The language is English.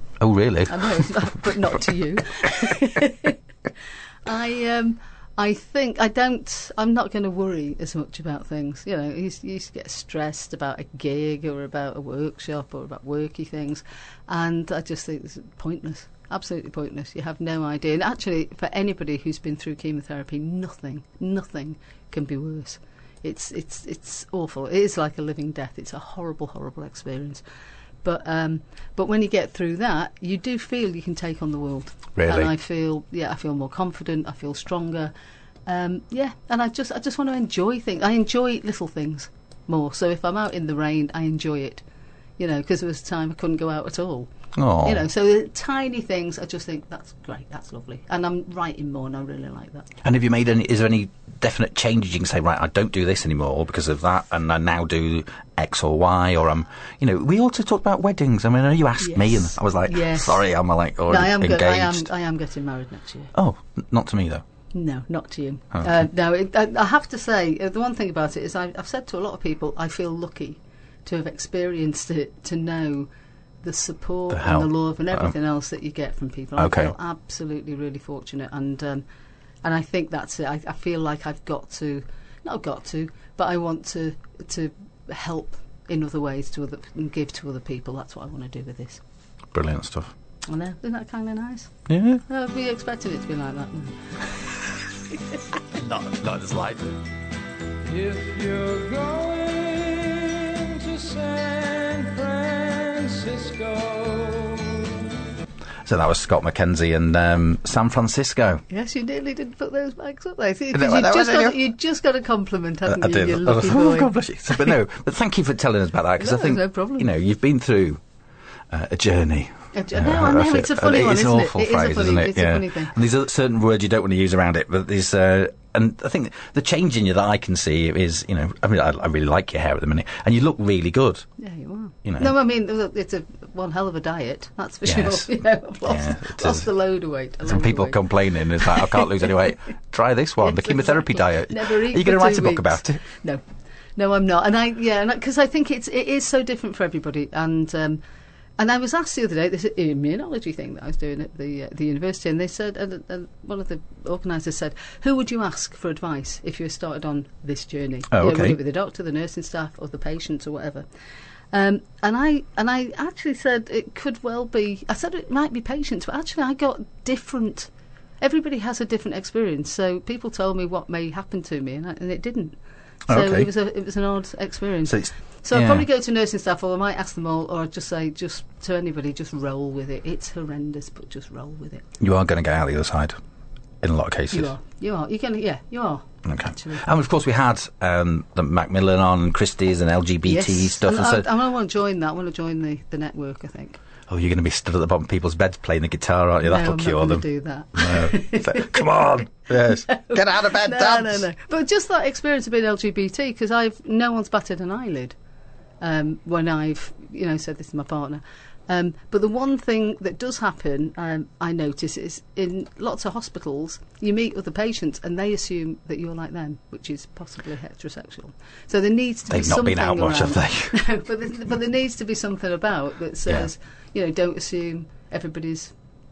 Oh, really? I know, but not to you. I um, I think I don't. I'm not going to worry as much about things. You know, you used, you used to get stressed about a gig or about a workshop or about worky things, and I just think it's pointless. Absolutely pointless. You have no idea. And actually, for anybody who's been through chemotherapy, nothing, nothing can be worse. It's it's it's awful. It is like a living death. It's a horrible, horrible experience. But um, but when you get through that, you do feel you can take on the world. Really? And I feel yeah, I feel more confident. I feel stronger. Um, yeah, and I just I just want to enjoy things. I enjoy little things more. So if I'm out in the rain, I enjoy it. You know, because there was a time I couldn't go out at all. Oh, You know, so the tiny things I just think that's great, that's lovely, and I'm writing more, and I really like that. and have you made any? Is there any definite changes you can say? Right, I don't do this anymore because of that, and I now do X or Y, or I'm, you know, we also talked about weddings. I mean, I know you asked me, and Yes. I was like, Yes. sorry, I'm like But already I am engaged. go- I am I am getting married next year. Oh, n- not to me though. No, not to you. Oh, Okay. Uh, no, it, I, I have to say, uh, the one thing about it is I, I've said to a lot of people, I feel lucky to have experienced it, to know the support The and the help. love and Um, everything else that you get from people. Okay. I feel absolutely really fortunate, and um, and I think that's it. I, I feel like I've got to, not got to, but I want to to help in other ways to other, and give to other people. That's what I want to do with this. Brilliant stuff. I know, isn't that kind of nice? Yeah. Uh, we expected it to be like that. no? Not, not as light. If you're going to San Francisco. So that was Scott McKenzie and um, San Francisco. Yes, you nearly didn't put those bags up there. See, that you, what that just was, got, anyway? you just got a compliment, haven't I you? did. You I was lucky like, oh, boy. God bless you. But no, but thank you for telling us about that because No, I think no problem. you know you've been through uh, a journey. Uh, A j- no, I know, feel- it's a funny and one, It's an isn't it? awful It is a phrase, funny- isn't it? it's a yeah. funny thing. And there's a certain words you don't want to use around it, but there's. Uh, and I think the change in you that I can see is, you know, I mean, I, I really like your hair at the minute, and you look really good. Yeah, you are. You know. No, I mean, it's a one hell of a diet, that's for Yes. sure. You know, I've lost, Yeah, it is. lost a load of weight. a Some load of people weight. complaining, it's like, I can't lose any weight. Try this one, the Yes, chemotherapy exactly. diet. Never eat Are you for going to write two a book weeks. about it? No, no, I'm not. And I, yeah, because I think it's it is so different for everybody. And um, and I was asked the other day this immunology thing that I was doing at the uh, the university, and they said, and, and one of the organisers said, who would you ask for advice if you started on this journey? Oh, You know, okay. Would it be the doctor, the nursing staff, or the patients, or whatever? Um, and I and I actually said it could well be. I said it might be patience, but actually I got different. Everybody has a different experience, so people told me what may happen to me, and, I, and it didn't. So Okay. it was a, it was an odd experience. So it's- So I'd yeah. probably go to nursing staff, or I might ask them all, or I'd just say, just to anybody, just roll with it. It's horrendous, but just roll with it. You are going to get out the other side in a lot of cases. You are, you are, you're gonna, yeah, you are. Okay. Actually. And of course, we had um, the Macmillan on, and Christie's, and LGBT E stuff. And And I, so, I, want to join that. I want to join the, the network. I think. oh, you're going to be stood at the bottom of people's beds playing the guitar, aren't you? No, That'll I'm cure them. not gonna Do that. It's like, Come on, yes, get out of bed, no, dance. no, no. But just that experience of being LGBT, because I've no one's batted an eyelid um, when I've you know said this to my partner. Um, but the one thing that does happen, um, I notice, is in lots of hospitals, you meet other patients and they assume that you're like them, which is possibly heterosexual. So there needs to be They've not something been out much, around. have they? No, but there, but there needs to be something about that says, you know, don't assume everybody's